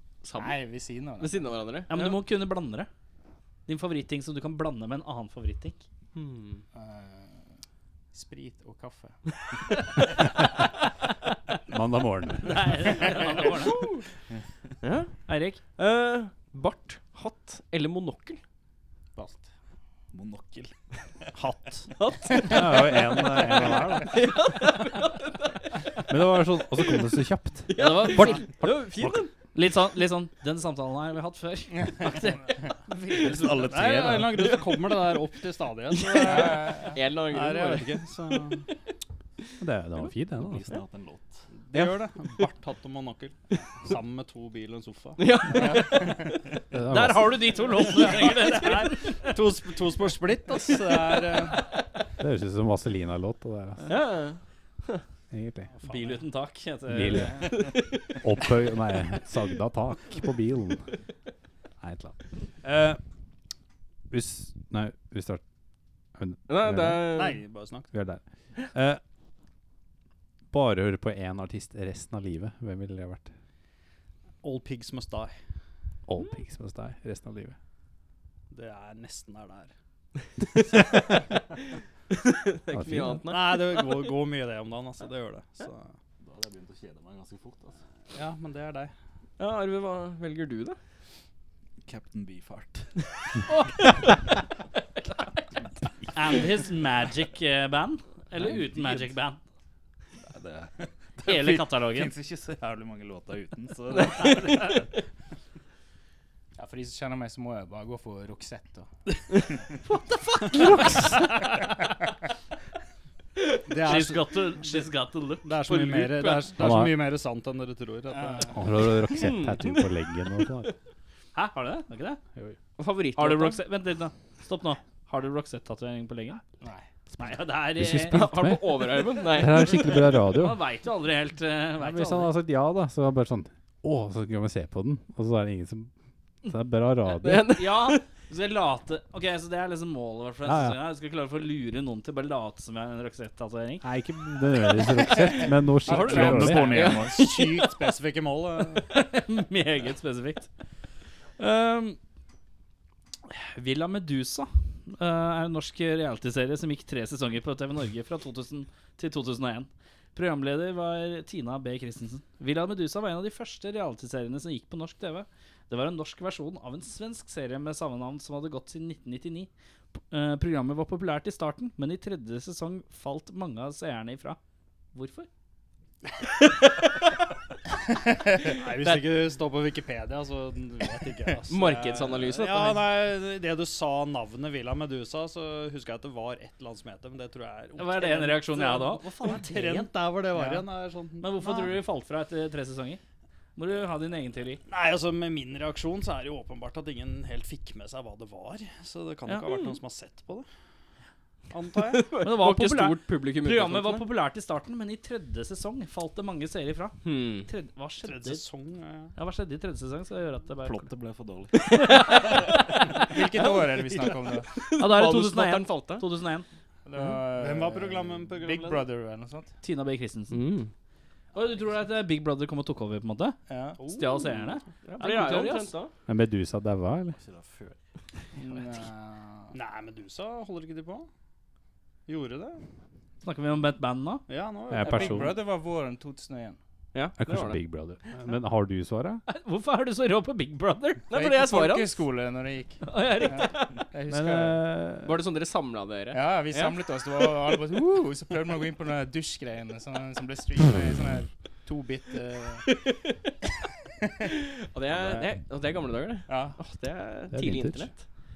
Sammen. Nei, ved siden av. Ved siden av hverandre. Ja, men du må kunne blande det. Din favoritting som du kan blande med en annen favoritting. Hmm. Eh, sprit og kaffe. Mandag morgen. Ja. Eirik? Eh, bart, hatt eller monokkel? Balt. Monokkel. Det er jo en, en hver, da. Men det var sånn Og så kom det så kjapt. Ja, det var Bart, Det var fin, den. litt sånn, litt sånn Den samtalen her har vi hatt før. Alle Nei, av en eller tre. Da. annen grunn så kommer det der opp til stadighet. så det er- En eller annen grunn. Nei, jeg bare. vet ikke. Så det Det, det var fint, den. Det blir Altså. snart en låt. gjør det. Bart, hatt og monokkel. Sammen med to bil og en sofa. Det var Der har du de to låtene. Det er to, sp- to spor splitt, ass. Det er eh, Det høres ut som Vazelina-låt. det der, altså. Ja, ja. Egentlig. Bil uten tak. heter- Bil. Opphøy Nei, sagda tak på bilen. Nei, et eller annet. Eh, hvis Nei, vi starter Nei, det er Nei, bare snakk. Vi er der. Eh, bare høre på én artist resten av livet. Hvem ville det vært? All pigs must die. All Pigs hos deg resten av livet. Det er nesten der det er. Det er Ja, ikke fin, mye annet, nei. Nei, det går, går mye det om dagen, altså. Det gjør det. Så. Da hadde jeg begynt å kjede meg ganske fort. altså. Ja, men det er deg. Ja, Arve, hva velger du, da? Captain Beefheart. And his magic eh, band. Eller uten magic band. Nei, Det Hele det katalogen. fins ikke så jævlig mange låter uten, så Ja, For de som kjenner meg, så må jeg bare gå for Roxette. da. Det er, She's så- got to, she's got to look det er, så, for mye loop, mer, det er, ja. det er så mye mer sant enn dere tror. At det, Han har rakett-tattoo på leggen og sånn. Hæ, har du det? Er ikke det? Favorittlåta? Har du Roxette Vent litt, da. Stopp nå. Har du Roxette-tattering på lenge? Nei. Nei, ja, det er Hvis vi eh, spilte Har du med på overarmen? Nei. Det er skikkelig bra radio. Man veit jo aldri helt. eh, Men vet Hvis jo han aldri. hadde sagt ja, da, så var det bare sånn Å, så kan vi se på den. Og så er det ingen som Så det er bra radio. Det- Ja, så jeg late Ok, så det er liksom målet vårt. Ja, ja. for denne sesongen her. Jeg skal klare for å lure noen til å bare late som jeg er en Roxette-tatovering. Nei, ikke nødvendigvis Roxette, men noe Har du skikkelig det? dårlig. Sykt spesifikke mål. eh. Meget spesifikt. Um, Villa Medusa uh, er en norsk realityserie som gikk tre sesonger på TV Norge fra 2000 til 2001. Programleder var Tina B. Christensen. Villa Medusa var en av de første realityseriene som gikk på norsk TV. Det var en norsk versjon av en svensk serie med samme navn som hadde gått siden 1999. P- eh, programmet var populært i starten, men i tredje sesong falt mange av seerne ifra. Hvorfor? Nei, Hvis det ikke står på Wikipedia, så vet ikke jeg. ass. Markedsanalyse, dette her. Ja, nei, det du sa navnet Villa Medusa, så husker jeg at det var et eller annet som het det, men det tror jeg er Var det en reaksjon jeg hadde òg? Omtrent der hvor det var igjen. er Sånn, Men hvorfor nei. tror du de falt fra etter tre sesonger? Må du ha din egen teori. Nei, altså Med min reaksjon så er det jo åpenbart at ingen helt fikk med seg hva det var. Så det kan jo Ja. ikke ha Mm. vært noen som har sett på det. Antar jeg. Men det var var ikke populært. stort publikum. i Programmet var utgangspunktet. populært i starten, men i tredje sesong falt det mange seere ifra. hmm. Tredje, hva, skjedde? Tredje sesong eh. Ja, hva skjedde i tredje sesong? Skal jeg gjøre at det bare Plottet ble for dårlig. Hvilket år er det vi snakker om nå? Ja, da er det Manusforfatteren 2001. falt av. 2001. Det var, eh, Hvem var programmen- Big programleder? Brother eller noe sånt? Tina B. Christensen. Og du tror at eh, Big Brother kom og tok over, på en måte? Ja. Stjal seerne? Ja, det er jo teori, omtrent ass. Men Medusa daua, eller? Ikke da før. Nei, Medusa holder ikke de på? Gjorde det? Snakker vi om Bent Band nå? Ja, nå Jeg er Big person. Brother var våren 2001. Ja, det Jeg er var det. kanskje Big Brother. Men har du svaret? Hvorfor er du så rå på Big Brother? Nei, for det er svaret hans. Folkeskole når det gikk. Å, jeg er riktig. Jeg Men husker det. eh, Var det sånn dere samla dere? Ja, vi samlet oss. Det var alle bare sånn, «Woo!» Så prøvde man å gå inn på den dusjgreiene som, som ble streamet i sånne her to-bit eh, Og det er, det, er, og det er gamle dager, det. Ja. Åh, det er Det er tidlig vintage. internett.